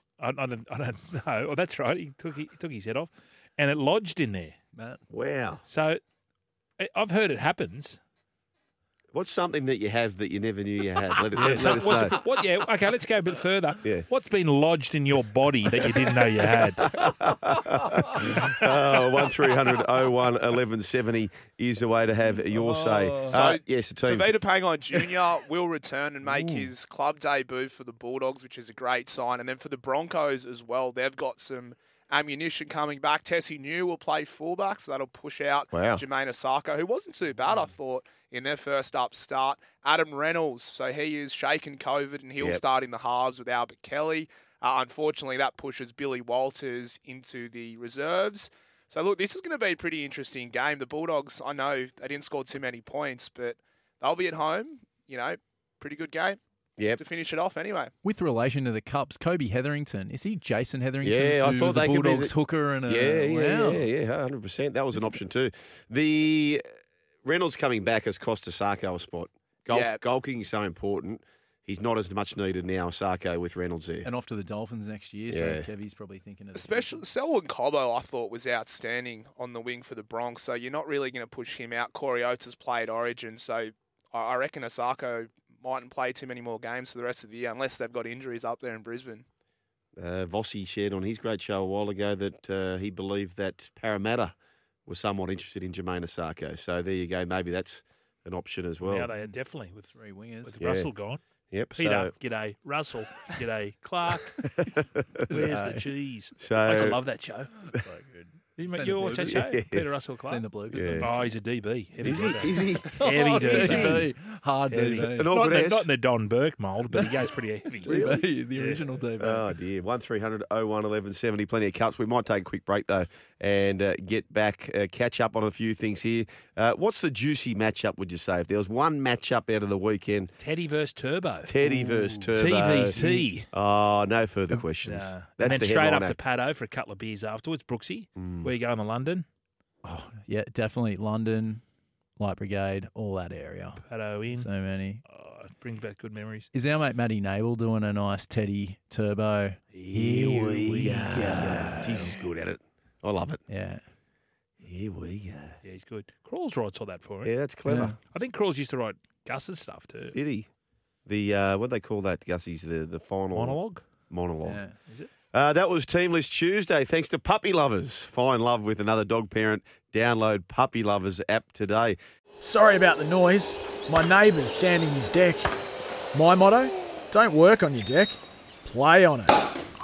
I, I, don't, I don't know. Oh, that's right. He took he took his head off, and it lodged in there. Matt. Wow. So I've heard it happens. What's something that you have that you never knew you had? Let, it, let, So let us what's- know. what? Yeah. Okay. Let's go a bit further. Yeah. What's been lodged in your body that you didn't know you had? oh, 1300 01 1170 is the way to have your say. Oh. Uh, So, yes, the team. Tevita Pangai Jr. will return and make his club debut for the Bulldogs, which is a great sign. And then for the Broncos as well, they've got some ammunition coming back. Tesi Niu will play fullback, so that'll push out Wow. Jamayne Isaako, who wasn't too bad, I thought, in their first up start. Adam Reynolds, so he is shaken COVID and he'll Yep. start in the halves with Albert Kelly. Uh, unfortunately, that pushes Billy Walters into the reserves. So look, this is going to be a pretty interesting game. The Bulldogs, I know they didn't score too many points, but they'll be at home. You know, pretty good game Yep. to finish it off anyway. With relation to the Cups, Kobe Hetherington, is he Jason Hetherington? Yeah, I thought was a they could be Bulldogs the- hooker and a Yeah, yeah, wow. yeah, yeah, hundred percent. That was an option too. The Reynolds coming back has cost Isaako a spot. Goal, Yeah. goal kicking is so important. He's not as much needed now, Isaako, with Reynolds there. And off to the Dolphins next year. Yeah. So Kevy's probably thinking of the Especially Selwyn Cobbo, I thought was outstanding on the wing for the Bronx. So you're not really going to push him out. Corey Oates has played Origin, so I I reckon Isaako mightn't play too many more games for the rest of the year unless they've got injuries up there in Brisbane. Uh, Vossi shared on his great show a while ago that uh, he believed that Parramatta was somewhat interested in Jamayne Isaako. So there you go. Maybe that's an option as well. now they are definitely with three wingers. with Yeah. Russell gone. Yep. Peter, So, g'day. Russell, g'day. Clark, where's the cheese? so I used to love that show. So good. You, Seen you the watch that show? Peter Russell-Clarke. Seen the bloopers. Yeah. Oh, he's a DB. Heavy is he? Is he? Heavy Oh, DB. DB. Hard Heavy. DB. An Not, in the, not in the Don Burke mould, but he goes pretty heavy. DB, the original DB. Oh dear, one 01 1170 Plenty of cuts. We might take a quick break though and uh, get back, uh, catch up on a few things here. Uh, what's the juicy matchup? Would you say if there was one matchup out of the weekend? Teddy versus Turbo. Teddy versus Turbo. TVT. Oh, no further questions. Nah. That's and then the straight headline up to act. Paddo for a couple of beers afterwards. Brooksy, Mm. Where you going to London? Oh, yeah, definitely London, Light Brigade, all that area. Paddo in. So many. Oh, it brings back good memories. Is our mate Matty Nable doing a nice Teddy Turbo? Here we go. Jesus, good at it. I love it. Yeah. Here we go. Yeah, he's good. Crawls writes all that for him. Yeah, that's clever. Yeah. I think Crawls used to write Gus's stuff too. Did he? The uh, what do they call that, Gussie's the the final Monologue. Monologue. yeah. Is it? Uh, that was Team List Tuesday. Thanks to Puppy Lovers. Find love with another dog parent. Download Puppy Lovers app today. Sorry about the noise. My neighbour's sanding his deck. My motto? Don't work on your deck, play on it.